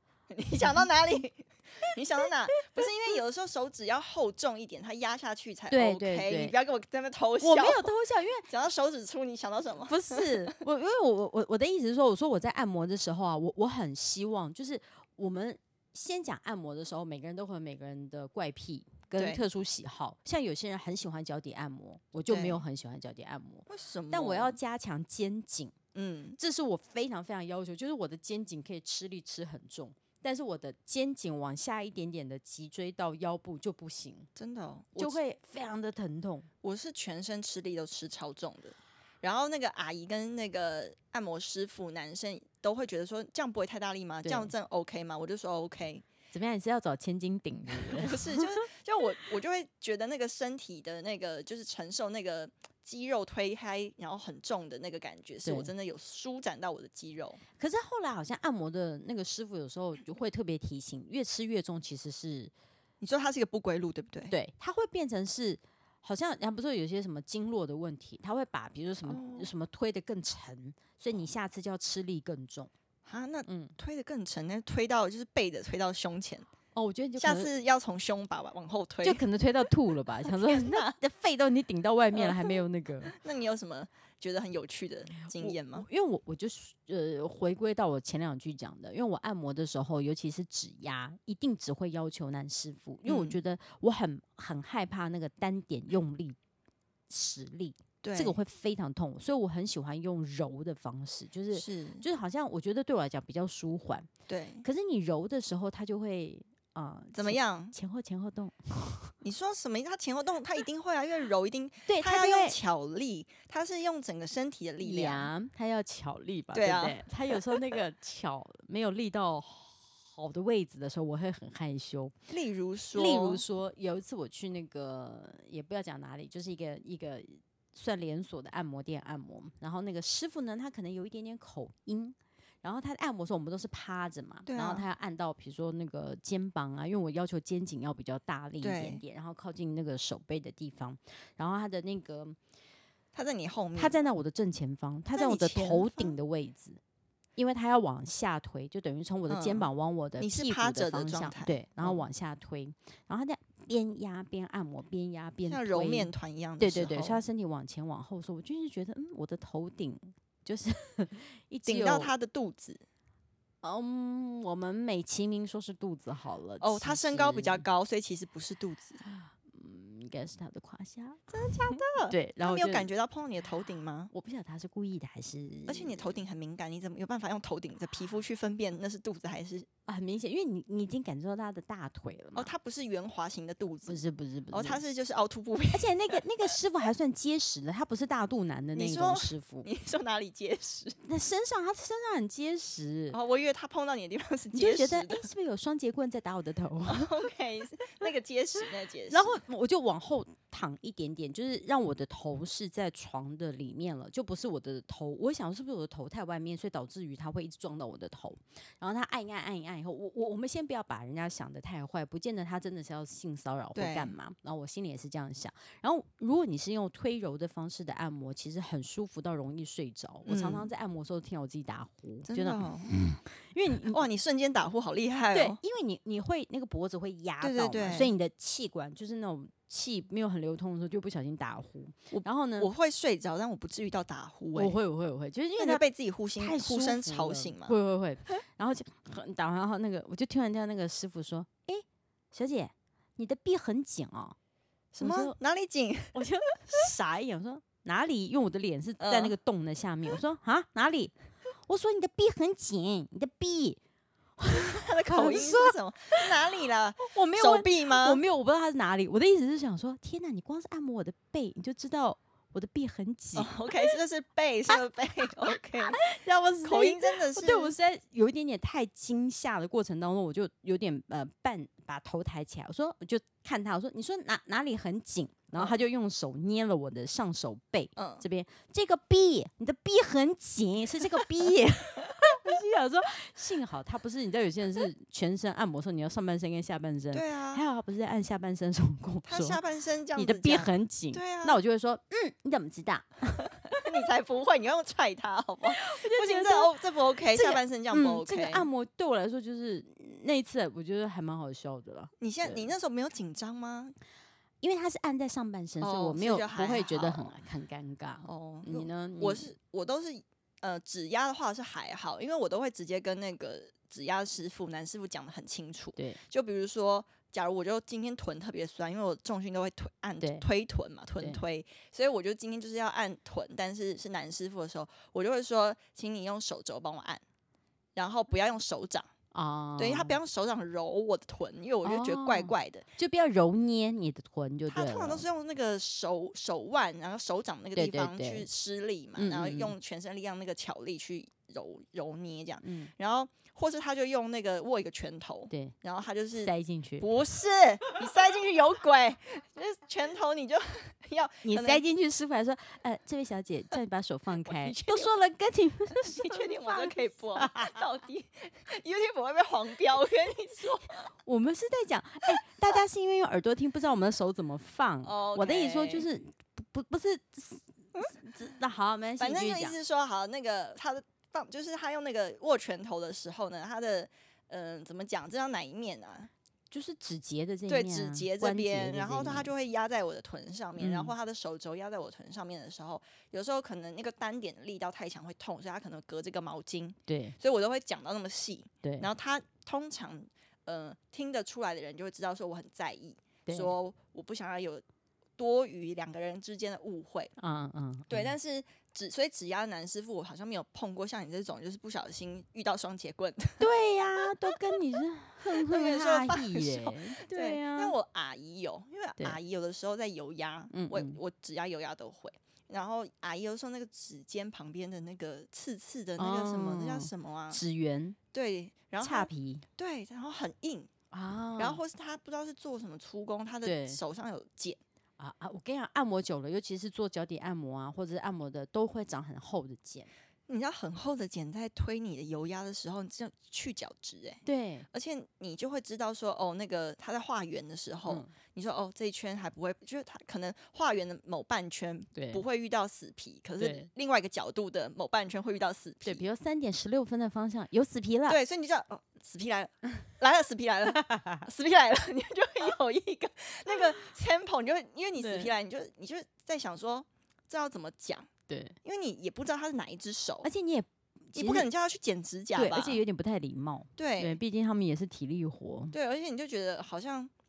你想到哪里？ 你想到哪？不是因为有的时候手指要厚重一点，它压下去才 OK。对对对你不要给我在那边偷笑。我没有偷笑，因为讲到手指粗， 你想到什么？不是我，因为我我我我的意思是说，我说我在按摩的时候啊，我我很希望就是我们先讲按摩的时候，每个人都会有每个人的怪癖对跟特殊喜好，像有些人很喜欢脚底按摩，我就没有很喜欢脚底按摩，为什么？但我要加强肩颈，嗯，这是我非常非常要求，就是我的肩颈可以吃力吃很重。但是我的肩颈往下一点点的脊椎到腰部就不行，真的、哦，就就会非常的疼痛。我是全身吃力都吃超重的。然后那个阿姨跟那个按摩师傅男生都会觉得说，这样不会太大力吗？这对样真的 OK 吗？我就说 OK。 怎么样？你是要找千斤顶是不不是是，就是就我我就会觉得那个身体的那个就是承受那个肌肉推开，然后很重的那个感觉，是我对真的有舒展到我的肌肉。可是后来好像按摩的那个师傅有时候就会特别提醒，越吃越重其实是你说它是一个不归路，对不对？对，它会变成是好像然后不是有些什么经络的问题，他会把比如说什么、哦什么推的更沉，所以你下次就要吃力更重。啊，那嗯，推得更沉，那推到就是背的推到胸前，哦，我觉得你就下可能次要从胸把往后推就。可能推到 吐了吧，想说那那肺都你顶到外面了，还没有那个那你有什么觉得很有趣的经验吗？？我因为我我就是呃回归到我前两句讲的，因为我按摩的时候，尤其是指压，一定只会要求男师傅，因为我嗯觉得我很很害怕那个单点用力。实力对，这个会非常痛，所以我很喜欢用揉的方式，就是是，就是好像我觉得对我来讲比较舒缓。对，可是你揉的时候，它就会啊、呃怎么前样？前后前后动？你说什么？它前后动，它一定会啊，因为柔一定，对，它要就用会巧力，它是用整个身体的力量。呀，他要巧力吧，对对啊不对？他有时候那个巧没有力到好的位置的时候，我会很害羞。例如说，例如说，有一次我去那个也不要讲哪里，就是一个一个算连锁的按摩店按摩，然后那个师傅呢，他可能有一点点口音。然后他按摩的时候，我们都是趴着嘛，对然后啊他要按到，比如说那个肩膀啊，因为我要求肩颈要比较大力一点对点，然后靠近那个手背的地方，然后他的那个他在你后面，他站在我的正前方，他在嗯你我的前头方顶的位置，因为他要往下推，就等于从我的肩嗯膀往我的你是屁股趴着的方状向，态对，然后嗯往下推，然后他在边压边按摩，边压边像揉推面，团一样的对时对候，对，所以他身体往前往后说，我就是觉得，嗯，我的头顶就是 一直顶到有，他的肚子。嗯，我们美其名说是肚子好了，哦，其他身高比较实，高，所以其实不是肚子。嗯，应该是他的胯下，的对，然他后没有就感觉到碰到你的头顶吗？我不晓得他是故意的还是，而且你嗯头顶很敏感，你怎么有办法用头顶的皮肤去分辨那是肚子还是？啊很明显，因为你你已经感受到他的大腿了嘛，哦，它不是圆滑型的肚子不，是不是不是，哦，它是就是凹凸不平。 而且那个那个师傅还算结实的，他不是大肚腩的那你一说种师傅，你说哪里结实？那身上他身上很结实，哦，我以为他碰到你的地方是你就结觉实得的。哎、诶是不是有双节棍在打我的头？ OK，是 那个结实，那个结实。然后我就往后躺一点点，就是让我的头是在床的里面了，就不是我的头。我想是不是我的头太外面，所以导致于它会一直撞到我的头。然后他按一按按一按以后，我我我们先不要把人家想的太坏，不见得他真的是要性骚扰或对干嘛。然后我心里也是这样想。然后如果你是用推揉的方式的按摩，其实很舒服到容易睡着。我嗯常常在按摩的时候听到我自己打呼，真觉的得、哦、因为你哇，你瞬间打呼好厉害对哦！，因为你你会那个脖子会压到对嘛，对对所以你的气管就是那种气没有很流通的时候，就不小心打呼。然后呢，我会睡着，但我不至于到打呼、欸。我，会我会我会，就是因因为为它他被自己呼吸太呼舒声服吵了醒嘛。会会会，然后就很打完然后那个我就听人家那个师傅说，哎，小姐，你的臂很紧哦，什我么就？哪里紧？ 我就傻一眼，我说哪里？因为我的脸是在那嗯个洞的下面，我说啊哪里？我说你的臂很紧，你的臂，他的口音是什么？哪里啦？我没有手问臂吗？我没有，我不知道它是哪里。我的意思是想说，天哪，你光是按摩我的背，你就知道我的臂很紧，哦 OK，这是背，是背。OK， 让我实在口音。真的是对我实在有一点点太惊吓的过程当中，我就有点呃半把头抬起来，我说我就看他，我说你说哪哪里很紧，然后他就用手捏了我的上手背嗯，这边，这个臂，你的臂很紧，是这 个臂。 我心想说，幸好他不是，你知道有些人是全身按摩的时候，你要上半身跟下半身，对啊还，好他不是在按下半身手工他说下半身这样你子的逼讲，很紧，对啊那我就会说，嗯，你怎么知道？你才不会，你要用踹他，好 不好？不觉行，得这 O 这不 OK，这个下半身这样不嗯， OK。这个按摩对我来说就是那一次，我觉得还蛮好笑的啦，你现在对你那时候没有紧张吗？因为他是按在上半身，所以哦我没所以有就不还会觉得很好很尴尬。哦，你呢？我你是我都是呃指压的话是还好，因为我都会直接跟那个指压师傅男师傅讲的很清楚。对就比如说，假如我就今天臀特别酸，因为我重训都会推按对推臀嘛，臀对推，所以我就今天就是要按臀，但是是男师傅的时候，我就会说，请你用手肘帮我按。然后不要用手掌，啊，对，因为他不要用手掌揉我的臀，因为我就觉得怪哦怪的。就不要揉捏你的臀就他对通常都了是。用那个手手腕，然后手掌那个对地对方对去施力嘛，嗯然后嗯嗯用全身力量那个巧力去揉揉捏这样，嗯，然后或是他就用那个握一个拳头，对，然后他就是塞进去，不是，你塞进去有鬼，就是拳头你就 要你可能塞进去，师傅还说，呃，这位小姐，叫你把 手放开确，都定说了跟你们你确定我放这可以播吗？ 到底 YouTube 会被黄标？我跟你说， 我们是在讲，哎、大家是因为用耳朵听，不知道我们的手怎么放。哦嗯我的意思说就 OK 嗯是不不不是，这那好，没关系，反你正继就续意讲思是说，好，那个他的放就是他用那个握拳头的时候呢，他的嗯、呃怎么讲？这叫哪一面啊？就是指节的这一面、对，啊，指节这关边，的然这后一他面就会压在我的臀上面，然后嗯他的手肘压在我臀上面的时候，有时候可能那个单点的力道太强会痛，所以他可能隔着个毛巾，对所以我都会讲到那么细。对，然后他通常呃听得出来的人就会知道说我很在意，对说我不想要有多余两个人之间的误会。嗯嗯，对，嗯但是只所以指压男师傅，我好像没有碰过像你这种，就是不小心遇到双节棍的。对呀、都跟你是 恨跟恨你说哈放意耶手，对呀、但我阿姨有，因为对阿姨有的时候在油压，嗯我嗯我指压油压都会。然后阿姨有时候那个指尖旁边的那个刺刺的那个什么，那叫哦什么啊？指缘对，然后差她皮对，然后很硬，啊，然后或是她不知道是做什么出工，她的对手上有茧，啊啊，我跟你讲，按摩久了，尤其是做脚底按摩啊，或者是按摩的，都会长很厚的茧。你知道很厚的茧在推你的油压的时候，你这样去角质哎、对，而且你就会知道说哦，那个它在画圆的时候，嗯，你说哦这一圈还不会，就是它可能画圆的某半圈对，不会遇到死皮，可是对另外一个角度的某半圈会遇到死对，皮。比如三点十六分的方向有死皮了，对，所以你就知道哦，死皮来了，来了，死皮来了， 死皮来了，你就会有一个那个 tempo，你就会因为你死皮对来，你就你就在想说这要怎么讲，对，因为你也不知道他是哪一只手而，且你也你其不可实能叫他去剪指甲对，吧？而且有点不太礼貌，对，对毕竟他们也是体力活，对，而且你就觉得好像，